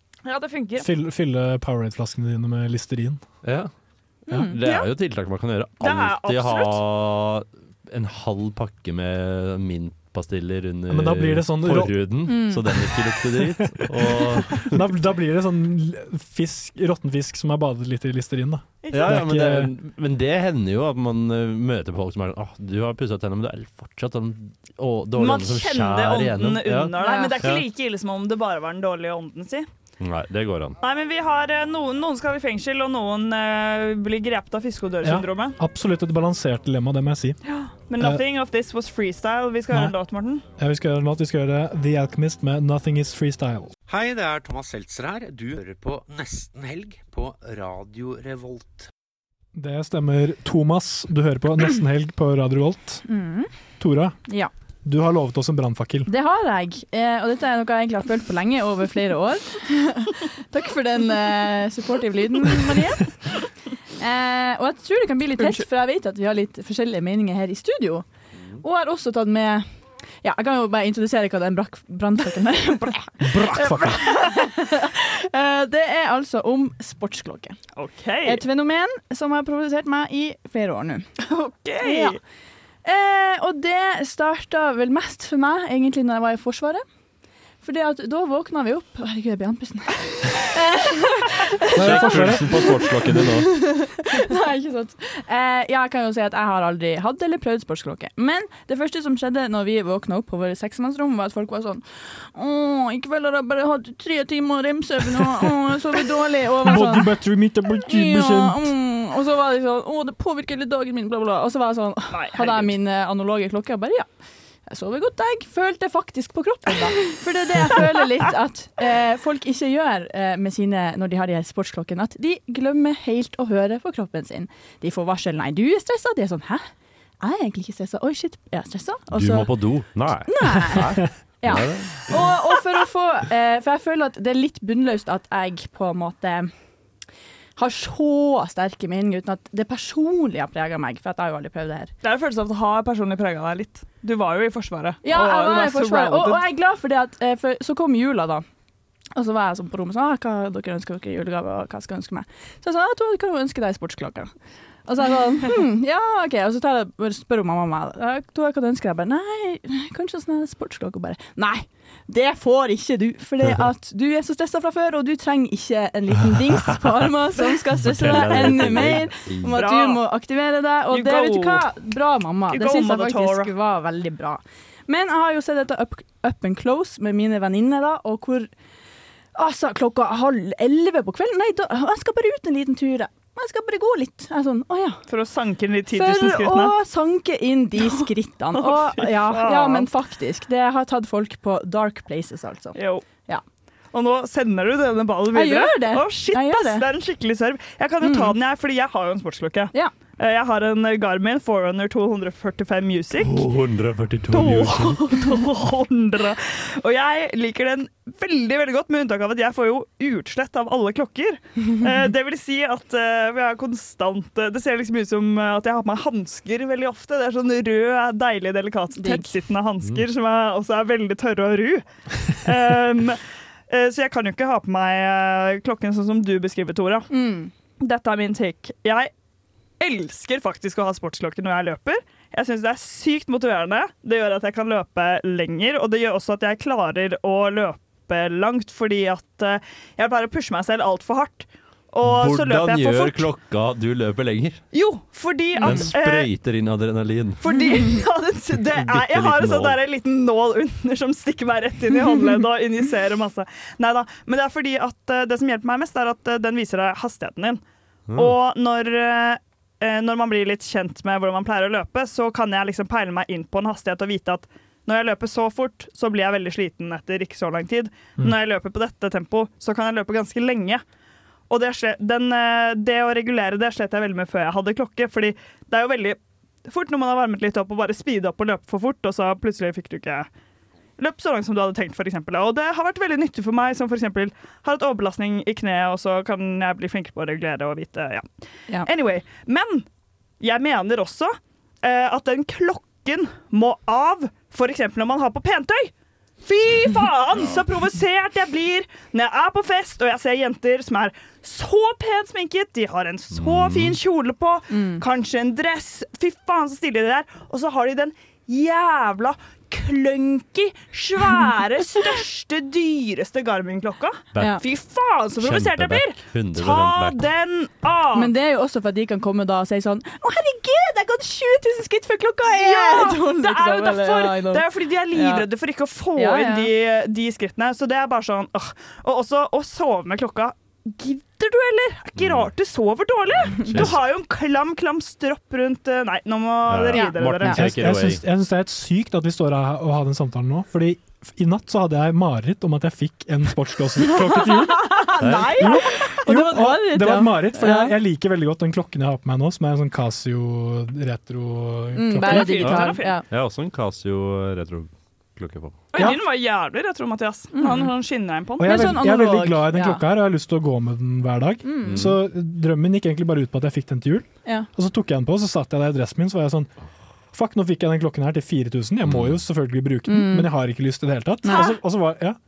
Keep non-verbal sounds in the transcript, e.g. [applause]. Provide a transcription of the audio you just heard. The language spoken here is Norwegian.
Ja, det funker. Fylle, fylle Powerade-flaskene dine med Listerin. Ja. Mm. Det er jo tiltak man kan gjøre. Det er Alltid ha en halv pakke med mintpastiller under Ja, men da blir det sånn rå- forhuden, Mm. så den ikke lukter dritt. [laughs] Og Da, da blir det sånn l- fisk, råtten fisk som er badet litt i Listerin, da. ja, ja, men, Det det, er ikke- men det hender jo at man eh, møter folk som er sånn Åh, du har pussa tennene, men du er fortsatt sånn å, dårlig Man ånde som kjenner skjærer ånden igjennom. under. Nei, men det er ikke like ille som om det bare var den dårlige ånden, si. Nei, det går an. Nei, men vi har eh, noen, noen skal i fengsel, og noen eh, blir grepet av fiskodørsyndromet. Absolutt et balansert dilemma, det må jeg si. Men nothing of this was freestyle. Vi skal Nei. høre en låt, Morten. Ja, vi skal gjøre noe, vi skal gjøre The Alchemist med Nothing Is Freestyle. Hei, det er Thomas Seltzer her. Du hører på Nesten Helg på Radio Revolt. Det stemmer. Thomas, du hører på Nesten Helg på Radio Volt. Mm. Tora, Ja. du har lovet oss en brannfakkel. Det har jeg, eh, og dette er noe jeg egentlig har følt på lenge, over flere år. Takk for den eh, supportive lyden, Marie. Eh, og jeg tror det kan bli litt tett, for jeg vet at vi har litt forskjellige meninger her i studio. Og har også tatt med ja, Jeg kan jo bare introdusere hva den brakk- brannfakkelen er. [laughs] Eh, det er altså om sportsklokke. Et fenomen som har provosert meg i flere år nå. Ja. Eh, og det starta vel mest for meg egentlig når jeg var i Forsvaret. Fordi at da våkna vi opp Herregud, jeg blir andpusten. [laughs] Sjekk pulsen på sportsklokken din nå. Nei, ikke sant. Eh, ja, jeg kan jo si at jeg har aldri hatt eller prøvd sportsklokke. Men det første som skjedde når vi våkna opp på våre seksmannsrom, var at folk var sånn Å, i kveld har jeg bare hatt tre timer remsøvn, og å, jeg sover dårlig. Og jeg var sånn, Bodybattery mitt er på 20 ja, mm. Og så var det sånn Å, det påvirker litt dagen min, bla, bla. bla. Og så var jeg sånn Hadde jeg min eh, analoge klokke? Og bare ja. Jeg sover godt, jeg. Følte det faktisk på kroppen, da. For det er det jeg føler litt at eh, folk ikke gjør eh, med sine når de har de her sportsklokkene. At de glemmer helt å høre på kroppen sin. De får varsel 'nei, du er stressa'. De er sånn 'hæ, jeg er egentlig ikke stressa'. Oi, shit, jeg er stressa. Og Du så- må på do. Nei. Nei. ja. Nei. Og, og for å få eh, For jeg føler at det er litt bunnløst at jeg på en måte har så sterke meninger uten at det personlig har prega meg, for at jeg har jo aldri prøvd det her. Det er en følelse av å ha personlig prega deg litt. Du var jo i Forsvaret. Ja, og jeg du var i Forsvaret, og, surrounded. og jeg er glad for det at eh, for, Så kom jula, da. Og så var jeg sånn på rommet sånn ah, Hva dere ønsker dere i julegave, og hva skal jeg ønske meg? Så jeg sa at du kan jo ønske deg sportsklokke. Og så er [laughs] jeg sånn hm, Ja, OK. Og så tar jeg, bare spør hun mamma om jeg «Ja, Tora, hva du ønsker deg. Jeg bare Nei, kanskje sånn her sportsklokke. Og bare Nei, det får ikke du. [laughs] Fordi at du er så stressa fra før, og du trenger ikke en liten dings på armen som skal [laughs] stresse deg Fortell deg enda det. mer om at Bra. du må aktivere deg. You Og det, vet go. du hva? Bra, mamma. You Det go, syns jeg Mother Tora. faktisk var veldig bra. Men jeg har jo sett dette up, up and close med mine venninner, da, og hvor Altså, klokka halv elleve på kvelden? Nei, da, jeg skal bare ut en liten tur. jeg. Jeg skal bare gå litt. Jeg er sånn, å ja. For å sanke inn de 10 000 For å skrittene. sanke inn de [laughs] skrittene. Å, Og, fy ja, ja, faen. men faktisk. Det har tatt folk på dark places, altså. Jo. Ja. Og nå sender du denne ballen Jeg videre. gjør det. Å, shit, Jeg gjør ass, det. det. Mm. er en skikkelig serv. Jeg kan jo ta den, jeg, fordi jeg har jo en sportsklokke. Eh, Jeg har en Garmin Forerunner 245 Music. 242 200. [laughs] Og jeg liker den veldig veldig godt, med unntak av at jeg får jo utslett av alle klokker. Eh, Det vil si at eh, jeg har konstant eh, Det ser liksom ut som eh, at jeg har på meg hansker veldig ofte. Det er sånn rød, deilig, delikat, tettsittende hansker som er, også er veldig tørre og ru. Em, eh, så jeg kan jo ikke ha på meg eh, klokken sånn som du beskriver, Tora. Dette er min take. Jeg elsker faktisk å ha sportsklokke når jeg løper. Jeg syns det er sykt motiverende. Det gjør at jeg kan løpe lenger, og det gjør også at jeg klarer å løpe langt, fordi at eh, jeg pleier å pushe meg selv altfor hardt. Og så løper Hvordan jeg for gjør fort. klokka du løper lenger? Jo, fordi at Den eh, sprøyter inn adrenalin. fordi ja, det, det [laughs] er, jeg har en Bitteliten sånn nål. der liten nål under som stikker meg rett inn i håndleddet og injiserer masse. Neida, Men det er fordi at eh, det som hjelper meg mest, er at eh, den viser deg hastigheten din. Mm. Og når, eh, eh, når man blir litt kjent med hvordan man pleier å løpe, så kan jeg liksom peile meg inn på en hastighet og vite at når jeg løper så fort, så blir jeg veldig sliten etter ikke så lang tid. Mm. Når jeg løper på dette tempoet, så kan jeg løpe ganske lenge. Og det, sle- den, eh, det å regulere det slet jeg veldig med før jeg hadde klokke. Fordi det er jo veldig fort når man har varmet litt opp og bare speeda opp og løpt for fort, og så plutselig fikk du ikke løp så langt som du hadde tenkt, f.eks. Og det har vært veldig nyttig for meg, som f.eks. har hatt overbelastning i kneet, og så kan jeg bli flinkere på å regulere og vite ja. Ja. Anyway. Men jeg mener også eh, at den klokken må av, f.eks. når man har på pentøy. Fy faen, så provosert jeg blir når jeg er på fest og jeg ser jenter som er så pent sminket, de har en så fin kjole på, kanskje en dress. Fy faen, så stilige de er. Og så har de den jævla klønky, svære, største, dyreste Garmin-klokka. Back. Fy faen, så provosert jeg blir! Kjempeback. 100% Ta back. den av! Men det er jo også for at de kan komme da og si sånn Å, herregud, jeg har gått 7000 skritt før klokka er [laughs] Ja! tolv», Det er jo liksom, eller, derfor. I know. Det er jo fordi de er livredde for ikke å få Ja, ja. inn de, de skrittene. Så det er bare sånn åh. Og også å sove med klokka. Gidder du, eller? Er ikke rart du sover dårlig. Du Jesus. har jo en klam, klam stropp rundt eh, Nei, nå må dere gi dere, dere. Jeg, jeg, syns, jeg syns det er helt sykt at vi står her og har den samtalen nå. Fordi i natt så hadde jeg mareritt om at jeg fikk en sportsklokke til jul. Nei! Jo, Og jo, det var et og det mareritt, var ja. et mareritt, for Ja. jeg, jeg liker veldig godt den klokken jeg har på meg nå, som er en sånn Casio retro-klokke. Mm, bare digital, ja. Jeg har også en Casio eh, retro-klokke på. Oi, Din var jævlig retro, Mathias. Mm. Han sånn skinner på Og den. jeg er, veldig, jeg er veldig glad i den klokka her, og jeg har lyst til å gå med den hver dag. Mm. Så drømmen gikk egentlig bare ut på at jeg fikk den til jul. Ja. Og så tok jeg den på, så satt jeg der i dressen min, så var jeg sånn Fuck, nå fikk jeg den klokken her til 4000. Jeg må jo selvfølgelig bruke den, Mm. men jeg har ikke lyst i det hele tatt. Hæ? Og så, og så var, ja.